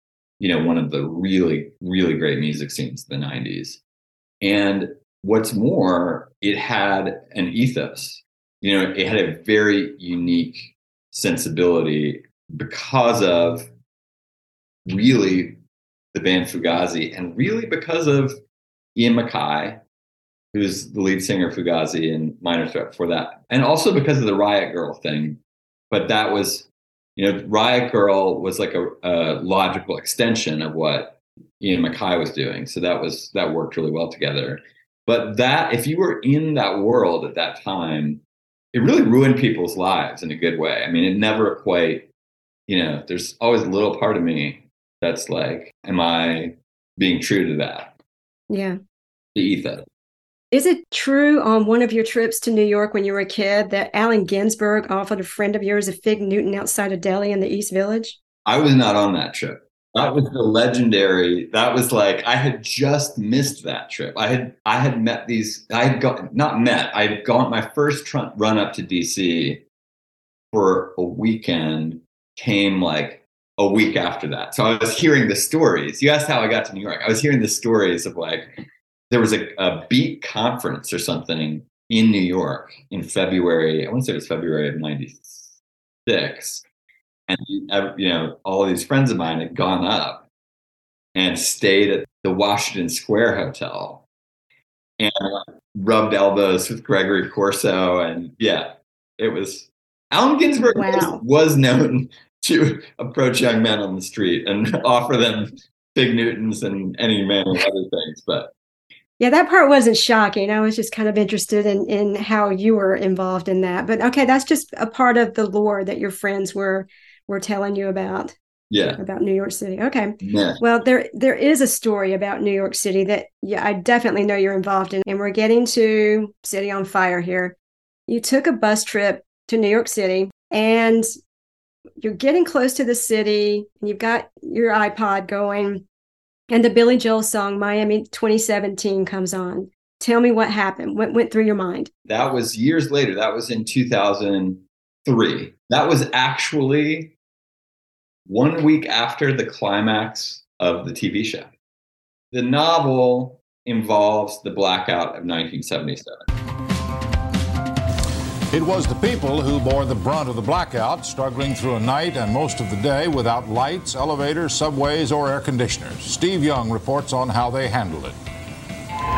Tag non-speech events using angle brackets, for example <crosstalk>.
you know, one of the really, really great music scenes of the 90s. And what's more, it had an ethos. You know, it had a very unique sensibility because of really the band Fugazi and really because of Ian MacKaye, who's the lead singer of Fugazi and Minor Threat for that, and also because of the Riot Grrrl thing. But that was, you know, Riot Grrrl was like a, a logical extension of what Ian MacKaye was doing. So that was that worked really well together. But that if you were in that world at that time, it really ruined people's lives in a good way. I mean, it never quite, you know, there's always a little part of me that's like, am I being true to that? Yeah. The ethos. Is it true on one of your trips to New York when you were a kid that Allen Ginsberg offered a friend of yours a fig Newton outside of Delhi in the East Village? I was not on that trip. That was the legendary. That was like I had just missed that trip. I had I had met these. I had got not met. I had gone my first tr- run up to DC for a weekend. Came like a week after that. So I was hearing the stories. You asked how I got to New York. I was hearing the stories of like there was a, a beat conference or something in New York in February. I want to say it was February of '96 and uh, you know all these friends of mine had gone up and stayed at the Washington Square Hotel and uh, rubbed elbows with Gregory Corso and yeah, it was Allen Ginsberg Wow. was, was known <laughs> to approach young men on the street and <laughs> offer them fig Newtons and any manner of other things, but Yeah, that part wasn't shocking. I was just kind of interested in in how you were involved in that. But okay, that's just a part of the lore that your friends were were telling you about yeah, about New York City. Okay. yeah. Well, there there is a story about New York City that yeah, I definitely know you're involved in. And we're getting to City on Fire here. You took a bus trip to New York City and you're getting close to the city and you've got your iPod going and the Billy Joel song Miami 2017 comes on. Tell me what happened. What went through your mind? That was years later. That was in 2003. That was actually one week after the climax of the TV show. The novel involves the blackout of 1977. It was the people who bore the brunt of the blackout, struggling through a night and most of the day without lights, elevators, subways, or air conditioners. Steve Young reports on how they handled it.